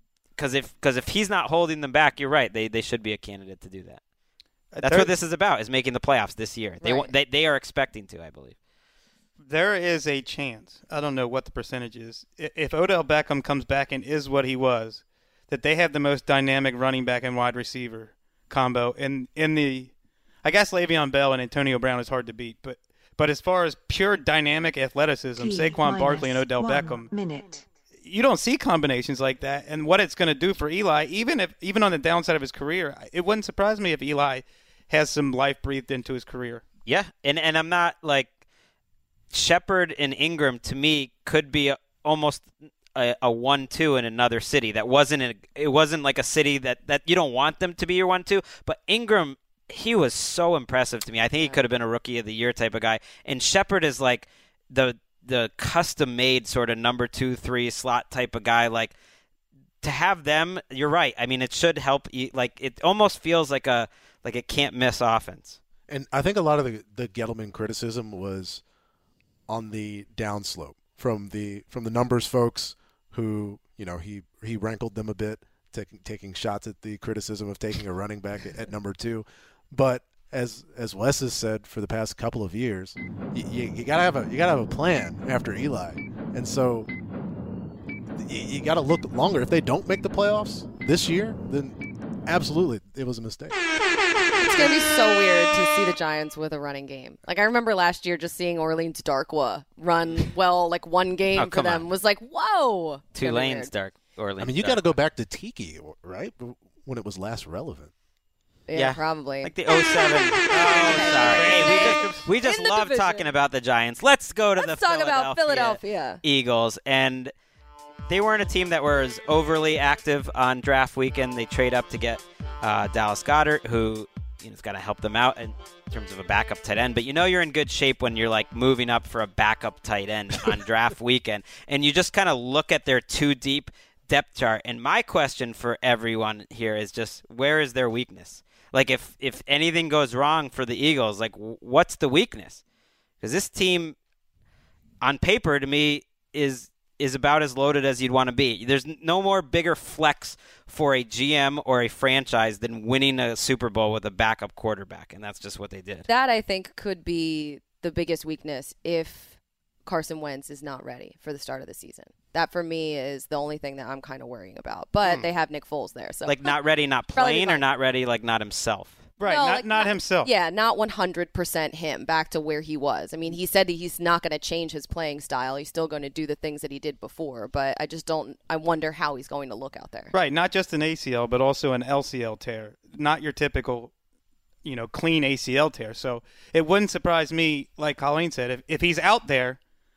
Because if because if he's not holding them back, you're right. They they should be a candidate to do that. That's There- what this is about: is making the playoffs this year. They Right. they they are expecting to, I believe. There is a chance. I don't know what the percentage is. If Odell Beckham comes back and is what he was, that they have the most dynamic running back and wide receiver combo in in the. I guess Le'Veon Bell and Antonio Brown is hard to beat, but but as far as pure dynamic athleticism, Saquon Barkley and Odell Beckham, Minute. you don't see combinations like that. And what it's going to do for Eli, even if even on the downside of his career, it wouldn't surprise me if Eli has some life breathed into his career. Yeah, and and I'm not like Shepard and Engram to me could be a, almost a, a one-two in another city. That wasn't a, it wasn't like a city that that you don't want them to be your one-two. But Engram, he was so impressive to me. I think he could have been a rookie of the year type of guy. And Shepard is like the the custom-made sort of number two, three slot type of guy. Like to have them, you're right. I mean, it should help. You, like it almost feels like a like a can't miss offense. And I think a lot of the, the Gettleman criticism was on the downslope from the from the numbers folks who you know he he rankled them a bit, taking taking shots at the criticism of taking a running back at, number two. But as as Wes has said for the past couple of years, you, you, you gotta have a you gotta have a plan after Eli, and so you gotta look longer. If they don't make the playoffs this year, then absolutely it was a mistake. It's gonna be so weird to see the Giants with a running game. Like I remember last year, just seeing Orleans Darkwa run well, like one game Oh, for them on. was like, whoa. It's Two lanes, dark. Orleans. I mean, you got to go back to Tiki, right? When it was last relevant. Yeah, Yeah. probably. like the 07. oh, sorry. Hey, we just we just love division. talking about the Giants. Let's go to Let's the talk about Philadelphia Philadelphia. Eagles and they weren't a team that was overly active on draft weekend. They trade up to get uh, Dallas Goedert, who you know, going to help them out in terms of a backup tight end. But you know you're in good shape when you're like moving up for a backup tight end on draft weekend, and you just kind of look at their two deep depth chart. And my question for everyone here is just where is their weakness? Like if if anything goes wrong for the Eagles, like w- what's the weakness? Because this team, on paper, to me is is about as loaded as you'd want to be. There's no more bigger flex for a GM or a franchise than winning a Super Bowl with a backup quarterback, and that's just what they did. That I think could be the biggest weakness if Carson Wentz is not ready for the start of the season. That for me is the only thing that I'm kind of worrying about. But hmm. they have Nick Foles there, so Like not ready, not playing, or not ready, like not himself. Right, No, not like, not himself. Yeah, not 100% him back to where he was. I mean, he said he's not going to change his playing style. He's still going to do the things that he did before, but I just don't I wonder how he's going to look out there. Right, not just an ACL, but also an LCL tear. Not your typical, you know, clean ACL tear. So it wouldn't surprise me, like Colleen said, if, if he's out there